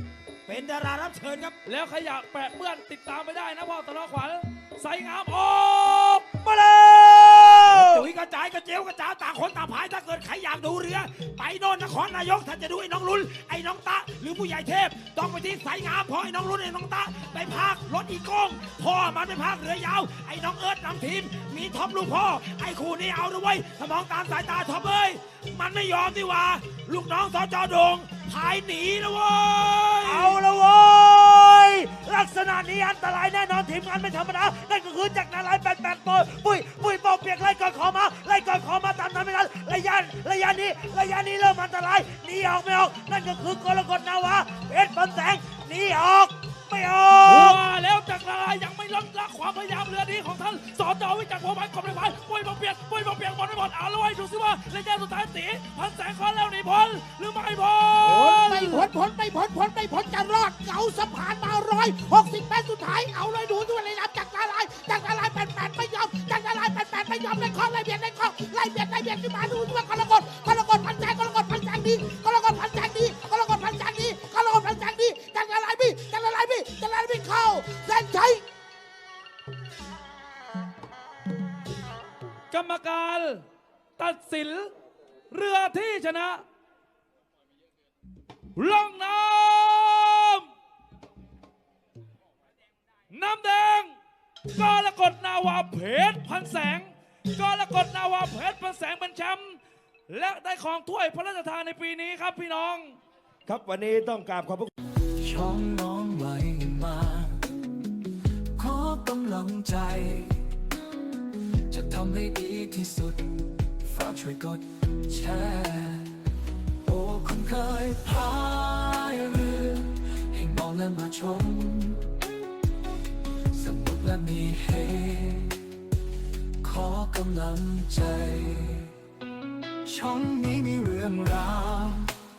เป็นดารารับเชิญครับ แล้วขยะแปะเปื้อนติดตามไม่ได้นะพ่อตะเลาะขวัญใส่งามออกมาแล้วจุยกระจายกระเจียวกระจายต่างคนต่างพายถ้าเกิดใครอยากดูเรือ ไปโน่นนครนายกถ้าจะดูไอ้น้องลุนไอ้น้องตะหรือผู้ใหญ่เทพ ต้องไปที่สายงามเพราะไอ้น้องลุนไอ้น้องตะไปพากรถอีโก้งพ่อมันไปพากเรือยาว ไอ้น้องเอิร์ธนำทีมมีท็อปลูกพ่อ ไอ้คู่นี้เอาด้วยถ้ามองตามสายตาท็อปเอ้ยมันไม่ยอมดิว่า ลูกน้องสจโดง พายหนีแล้วเว้ย เอาละเว้ย ลักษณะนี้อันตรายแน่นอนทีมงานไม่ธรรมดา นั่นก็คือจากนาลายแปดแปดโปยปุ้ยปุ้ยเป่าเปียกไล่ก่อนขอมา ไล่ก่อนขอมาตามนั้นไม่ทันระยะระยะนี้ ระยะนี้เริ่มอันตราย หนีออกไม่ออก นั่นก็คือกรกฎนาวาเพชรพันแสง หนีออก ไม่ออก ว่าแล้วจากนาลายยังไม่ลดละความพยายามเรือนี้ของท่านสอนจอวิจักรพงศ์พันกบในพันปุ้ยบองเปียกปุ้ยบองเปียกบอลไม่หมดเอาละไว้ดูสิว่าระยะสุดท้ายตีพันแสงคอนแล้วหนีพ้นหรือไม่พ้พ้น นไม่พ้นพ้นไม่พ้นพ้นไม่พ้นจะรอดเก๋าสะพานมาร้อยหกสิบเมตรสุดท้ายเอาเลยดูด้วยเลยนะจากนาลายจากนาลายแปดแปดไม่ยอมจากนาลายแปดแปดไม่ยอมในข้อไล่เบียดในข้อไล่เบียดไล่เบียดขึ้นมาดูด้วยกรกฎกรกฎพันแสงกรกฎพันแสงดีกรกฎพันแสงดีกรกฎพันแสงดีกรกฎพันแสงดีจากนาลายพี่จากนาลายพี่จากนาลายพี่เข้าเส้นชัยกรรมการตัดสินเรือที่ชนะ ลงน้ำน้ำแดงกรกฎนาวาเพชรพันแสงกรกฎนาวาเพชรพันแสงเป็นแชมป์และได้ของถ้วยพระราชทานในปีนี้ครับพี่น้อง ครับวันนี้ต้องกราบขอบพระคุณช่องน้องไว้มา ขอกำลังใจ จะทำให้ดีที่สุด ฝากช่วยกดแชร์ เคยพายเรือให้มองและมาชม สนุกและมีเฮขอกำลังใจ ช่องนี้มีเรื่องราว